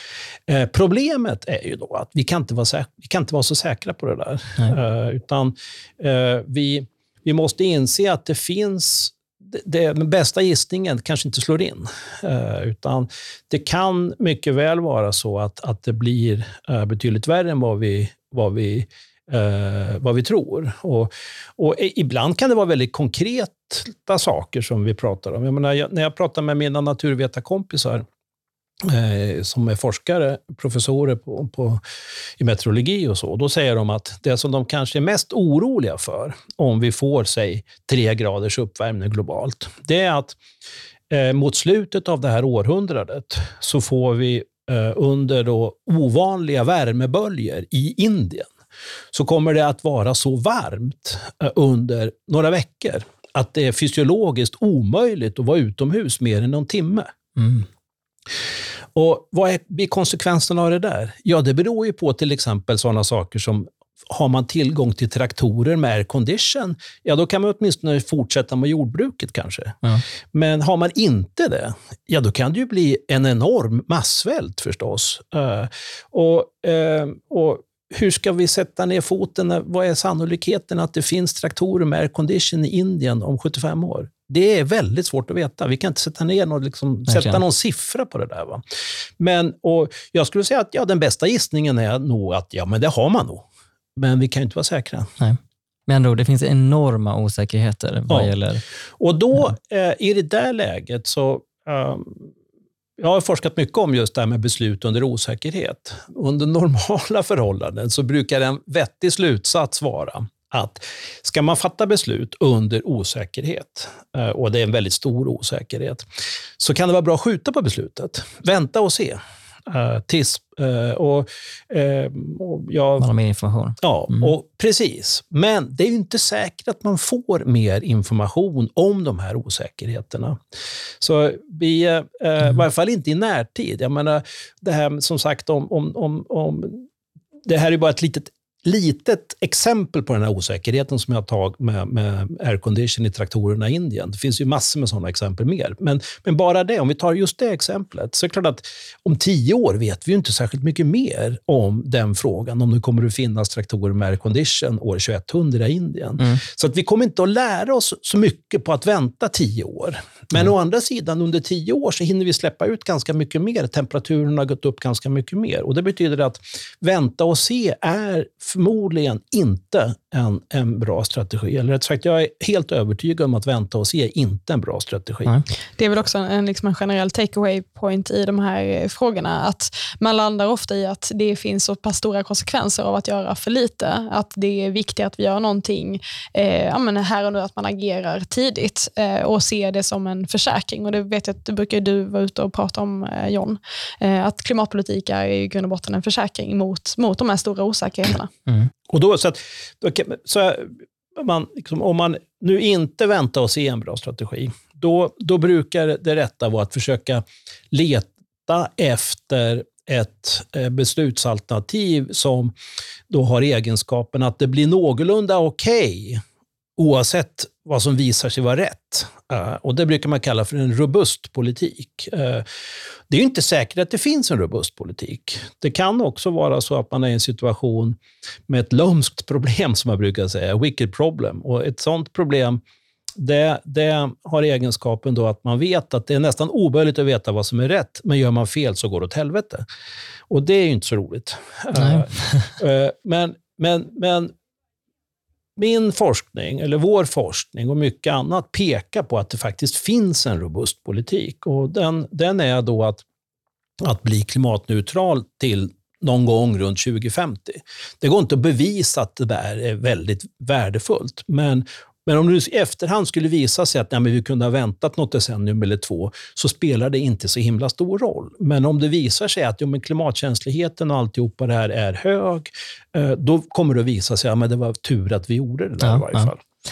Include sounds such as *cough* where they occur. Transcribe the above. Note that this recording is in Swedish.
Eh, problemet är ju då att vi kan inte vara, vi kan inte vara så säkra på det där. Eh, utan eh, vi, vi måste inse att det finns det, den bästa gissningen kanske inte slår in. Utan det kan mycket väl vara så att, att det blir betydligt värre än vad vi, vad vi, eh, vad vi tror. Och, och ibland kan det vara väldigt konkreta saker som vi pratar om. Jag menar, jag, när jag pratar med mina naturvetarkompisar eh, som är forskare, professorer på, på, i meteorologi och så, då säger de att det som de kanske är mest oroliga för, om vi får, säg, tre graders uppvärmning globalt, det är att eh, mot slutet av det här århundradet så får vi under då ovanliga värmeböljor i Indien, så kommer det att vara så varmt eh, under några veckor att det är fysiologiskt omöjligt att vara utomhus mer än någon timme. Mm. Och Vad blir konsekvenserna av det där? Ja, det beror ju på till exempel sådana saker som har man tillgång till traktorer med aircondition, ja då kan man åtminstone fortsätta med jordbruket kanske. Ja. Men har man inte det, ja då kan det ju bli en enorm massvält förstås. Uh, och, uh, och hur ska vi sätta ner foten? Vad är sannolikheten att det finns traktorer med aircondition i Indien om 75 år? Det är väldigt svårt att veta. Vi kan inte sätta ner någon, liksom, sätta någon siffra på det där. Va? Men, och jag skulle säga att ja, den bästa gissningen är nog att ja, men det har man nog. Men vi kan inte vara säkra. Nej. Med andra ord, det finns enorma osäkerheter vad ja. gäller... Och då, eh, i det där läget, så um, jag har forskat mycket om just det här med beslut under osäkerhet. Under *laughs* normala förhållanden så brukar en vettig slutsats vara att ska man fatta beslut under osäkerhet, eh, och det är en väldigt stor osäkerhet, så kan det vara bra att skjuta på beslutet. Vänta och se. Uh, tills, uh, och, uh, och jag, man har mer information. Ja, mm. och, precis. Men det är inte säkert att man får mer information om de här osäkerheterna. Så vi, mm. i varje fall inte i närtid. Jag menar, det här som sagt om, om, om, om det här är bara ett litet litet exempel på den här osäkerheten som jag tagit med, med aircondition i traktorerna i Indien. Det finns ju massor med sådana exempel mer. Men, men bara det, om vi tar just det exemplet, så är det klart att om tio år vet vi inte särskilt mycket mer om den frågan, om det kommer att finnas traktorer med aircondition år 2100 i Indien. Mm. Så att vi kommer inte att lära oss så mycket på att vänta tio år. Men mm. å andra sidan, under tio år så hinner vi släppa ut ganska mycket mer. Temperaturen har gått upp ganska mycket mer. Och Det betyder att vänta och se är förmodligen inte en, en bra strategi. Eller rätt sagt, jag är helt övertygad om att vänta och se är inte en bra strategi. Nej. Det är väl också en, liksom en generell takeaway point i de här eh, frågorna. Att man landar ofta i att det finns så pass stora konsekvenser av att göra för lite. Att det är viktigt att vi gör någonting eh, ja, men här och nu, att man agerar tidigt eh, och ser det som en försäkring. Och Det vet jag att det brukar du vara ute och prata om, eh, John. Eh, att klimatpolitik är i grund och botten en försäkring mot, mot de här stora osäkerheterna. Mm. Och då, så att, då, så man, liksom, om man nu inte väntar och ser en bra strategi, då, då brukar det rätta vara att försöka leta efter ett eh, beslutsalternativ som då har egenskapen att det blir någorlunda okej okay, oavsett vad som visar sig vara rätt. Uh, och Det brukar man kalla för en robust politik. Uh, det är inte säkert att det finns en robust politik. Det kan också vara så att man är i en situation med ett lömskt problem, som man brukar säga, wicked problem. Och Ett sånt problem det, det, har egenskapen då att man vet att det är nästan omöjligt att veta vad som är rätt, men gör man fel så går det åt helvete. Och det är ju inte så roligt. Uh, men, men, men min forskning, eller vår forskning och mycket annat pekar på att det faktiskt finns en robust politik. Och den, den är då att, att bli klimatneutral till någon gång runt 2050. Det går inte att bevisa att det där är väldigt värdefullt, men men om det i efterhand skulle visa sig att ja, men vi kunde ha väntat något decennium eller två, så spelar det inte så himla stor roll. Men om det visar sig att ja, men klimatkänsligheten och alltihopa det här är hög, eh, då kommer det att visa sig att ja, det var tur att vi gjorde det där ja, i varje fall.